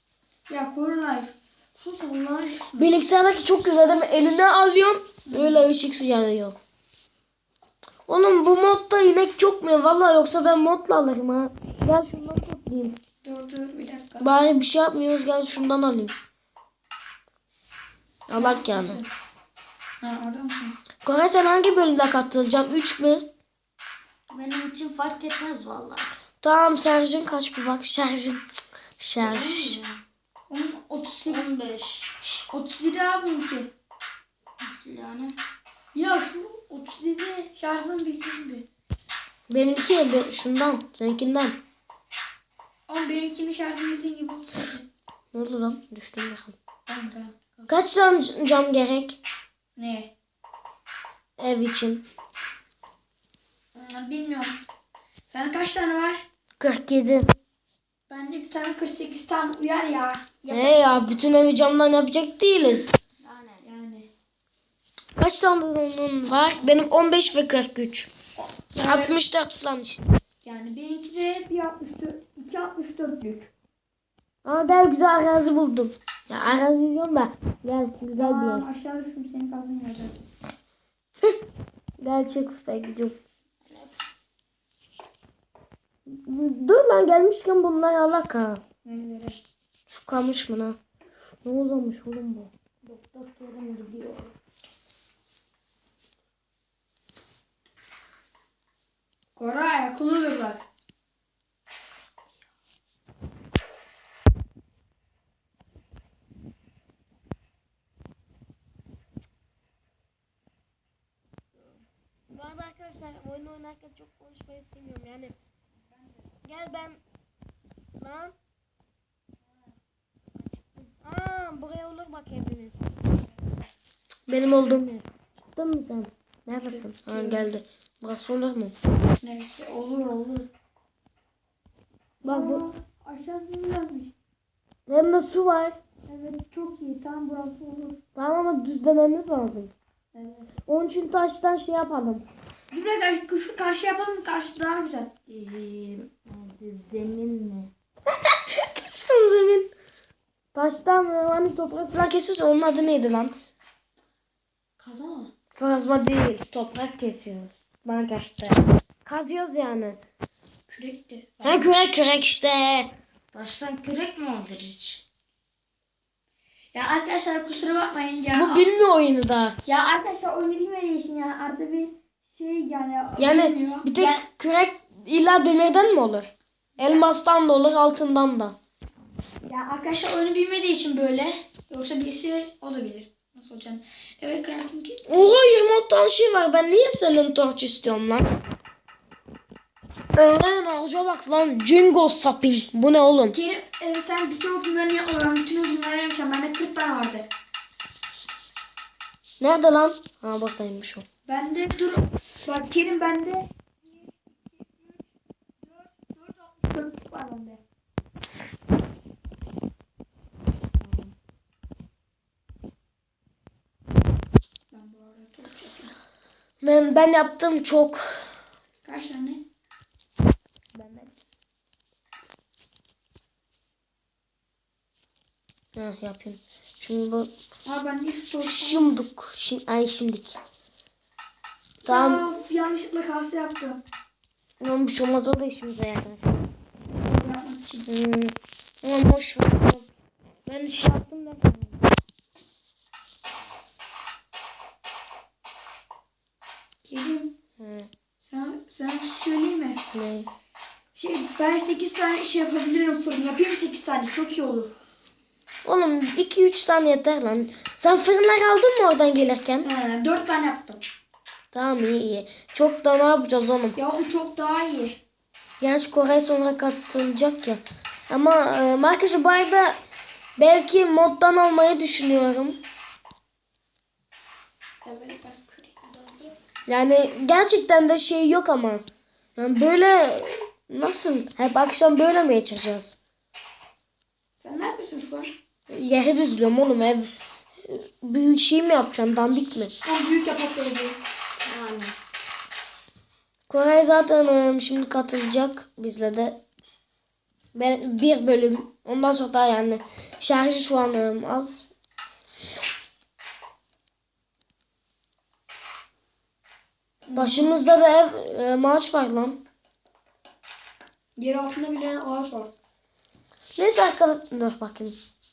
Ya korunay. Sus Allah aşkına. Bilgisayardaki çok güzel değil mi? Eline alıyorum. Öyle ışık yanıyor. Oğlum bu modda inek yok mu? ya? Vallahi yoksa ben modla alırım ha. Gel şundan toplayayım. Dur dur bir dakika. Bari bir şey yapmıyoruz gel şundan alayım. Alak yani. Ha orada mısın? Koray sen hangi bölümde katılacaksın? 3 mü? Benim için fark etmez vallahi. Tamam şarjın kaç bir bak şarjın. Şarj. Onun 38. 15. 37 abi bununki. Nasıl yani? Ya şu 37 şarjın bildiğin bir. Benimki be- şundan seninkinden. Ama benimkinin şarjın bildiğin gibi 37. Ne oldu lan? Düştüm bakalım. Tamam tamam. Kaç tane cam gerek Ne? ev için? Hmm, Bilmiyorum. Senin kaç tane var? 47. Bende bir tane 48 tam uyar ya. Yap- He ya bütün evi camdan yapacak değiliz. Yani. Yani. Kaç tane onun var? Benim 15 ve 43. Yani, 64 falan işte. yani benimki de bir 64, 2 64'lük. Aa gel güzel arazi buldum. Ya arazi diyorum da gel güzel bir yer. Aşağı düştüm senin kaldığın yerden. Gel çek usta gidiyorum. Dur lan gelmişken bunlar alaka. Nerelere? Şu kamış mı lan? Ne uzamış oğlum bu? Doktorum gidiyor. Koray akıllı dur bak. Bu arada arkadaşlar oyun oynarken çok konuşmayı sevmiyorum yani. Gel ben lan. Aa buraya olur bak hepiniz. Benim olduğum yer. Çıktın mı sen? Neredesin? Ha geldi. Burası olur mu? Neyse olur olur. Bak bu. Aşağısı yazmış. Hem de su var. Evet çok iyi. Tam burası olur. Tamam ama düzlememiz lazım. Evet. Onun için taştan şey yapalım. Bir dakika şu karşı yapalım. Karşı daha güzel. Ee, zemin mi? Taştan zemin. Taştan hani toprak falan kesiyorsa onun adı neydi lan? Kazma mı? Kazma değil. Toprak kesiyoruz. Bana kaçtı. Kazıyoruz yani. Kürek de. Ha kürek kürek işte. Baştan kürek mi olur hiç? Ya arkadaşlar kusura bakmayın ya. Bu bilmiyor oyunu da. Ya arkadaşlar oyunu bilmediği için yani artı bir şey yani. Yani bilmiyor. bir tek Ya- kürek illa demirden mi olur? Elmastan da olur, altından da. Ya arkadaşlar oyunu bilmediği için böyle. Yoksa birisi olabilir. Nasıl olacağını. Evet crafting kit. Oha 26 tane şey var. Ben niye senin torç istiyorum lan? Öğren ağaca bak lan. Jingo saping. Bu ne oğlum? Kerim e, sen bütün odunlarını yapma. Ben bütün odunları yapacağım. Bende 40 tane vardı. Nerede lan? Ha buradaymış o. Bende dur. Bak Kerim bende. 4 4 var bende. Ben. Ben, ben yaptım çok. Kaç tane? Ben Ha yapayım. Şimdi bu Aa ben de şimdik. Şim, ay şimdik. Tamam. Of, yanlışlıkla kase yaptım. Tamam bir şey olmaz o da işimize yarar. Hmm. Ama boş ver. Ben şey yaptım da. Kerim Hı. sen, sen söyleyeyim mi? Ne? Şey ben 8 tane şey yapabilirim fırın. Yapayım 8 tane. Çok iyi olur. Oğlum 2-3 tane yeter lan. Sen fırınlar aldın mı oradan gelirken? He, 4 tane yaptım. Tamam iyi iyi. Çok da ne yapacağız oğlum? Ya o çok daha iyi. Gerçi Koray sonra katılacak ya. Ama e, bu arada belki moddan almayı düşünüyorum. Yani gerçekten de şey yok ama. Yani böyle nasıl? Hep akşam böyle mi geçireceğiz? Sen ne yapıyorsun şu an? Yeri düzlüyorum oğlum ev. Büyük şey mi yapacaksın dandik mi? Ben büyük yapak böyle. Yani. Koray zaten e, şimdi katılacak bizle de. Ben bir bölüm. Ondan sonra da yani şarjı şu an e, az. Başımızda da ev e, maaş var lan. Yer altında bile ağaç var. Neyse arkadaşlar bakayım.